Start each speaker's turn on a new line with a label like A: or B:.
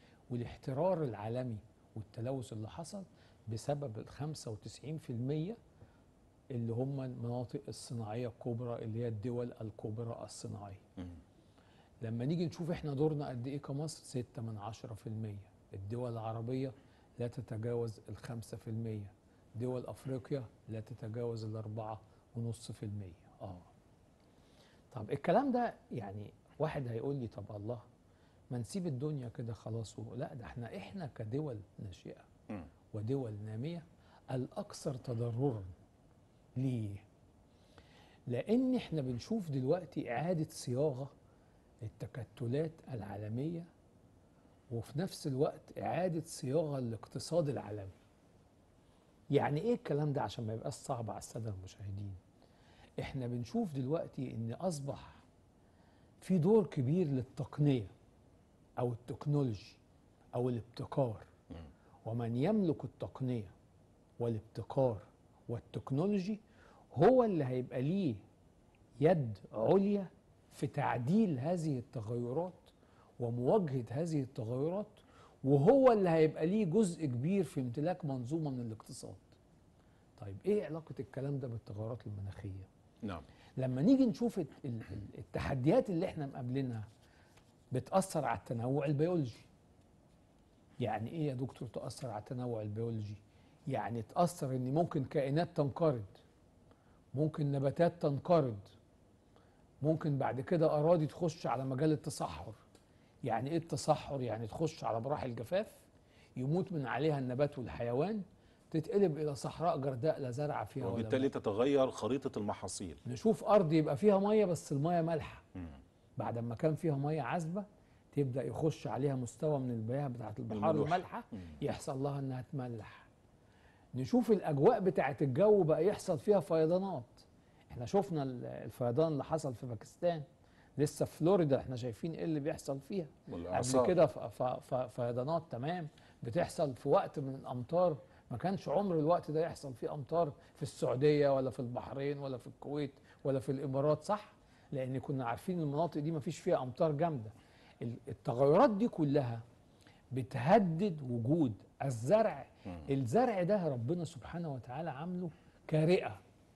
A: والاحترار العالمي والتلوث اللي حصل بسبب ال 95% اللي هم المناطق الصناعية الكبرى اللي هي الدول الكبرى
B: الصناعية.
A: لما نيجي نشوف إحنا دورنا قد إيه كمصر؟ 6 من 10% الدول العربية لا تتجاوز الخمسة في المية. دول أفريقيا لا تتجاوز في المية. آه. طب الكلام ده يعني واحد هيقول لي طب الله ما نسيب الدنيا كده خلاص لا ده إحنا إحنا كدول ناشئة
B: مم.
A: ودول نامية الأكثر تضررا ليه؟ لأن إحنا بنشوف دلوقتي إعادة صياغة التكتلات العالمية وفي نفس الوقت إعادة صياغة الاقتصاد العالمي يعني إيه الكلام ده عشان ما يبقاش صعب على السادة المشاهدين إحنا بنشوف دلوقتي إن أصبح في دور كبير للتقنية أو التكنولوجي أو الابتكار. ومن يملك التقنية والابتكار والتكنولوجي هو اللي هيبقى ليه يد عليا في تعديل هذه التغيرات ومواجهة هذه التغيرات وهو اللي هيبقى ليه جزء كبير في امتلاك منظومة من الاقتصاد. طيب إيه علاقة الكلام ده بالتغيرات المناخية؟
B: نعم.
A: لما نيجي نشوف الت- ال- ال- التحديات اللي إحنا مقابلينها بتأثر على التنوع البيولوجي. يعني إيه يا دكتور تأثر على التنوع البيولوجي؟ يعني تأثر إن ممكن كائنات تنقرض. ممكن نباتات تنقرض. ممكن بعد كده أراضي تخش على مجال التصحر. يعني إيه التصحر؟ يعني تخش على مراحل جفاف يموت من عليها النبات والحيوان تتقلب إلى صحراء جرداء لا زرع فيها
B: وبالتالي. تتغير خريطة المحاصيل.
A: نشوف أرض يبقى فيها مية بس المية مالحة. بعد ما كان فيها مية عذبة تبدأ يخش عليها مستوى من المياه بتاعة البحار
B: مم.
A: يحصل لها إنها تملح. نشوف الأجواء بتاعه الجو بقى يحصل فيها فيضانات. إحنا شفنا ال- الفيضان اللي حصل في باكستان. لسه في فلوريدا إحنا شايفين إيه اللي بيحصل فيها. قبل كده فيضانات تمام. بتحصل في وقت من الأمطار. ما كانش عمر الوقت ده يحصل فيه أمطار في السعودية ولا في البحرين ولا في الكويت ولا في الإمارات صح؟ لأن كنا عارفين المناطق دي ما فيش فيها أمطار جامدة. ال- التغيرات دي كلها بتهدد وجود الزرع.
B: مم.
A: الزرع ده ربنا سبحانه وتعالى عامله كرئة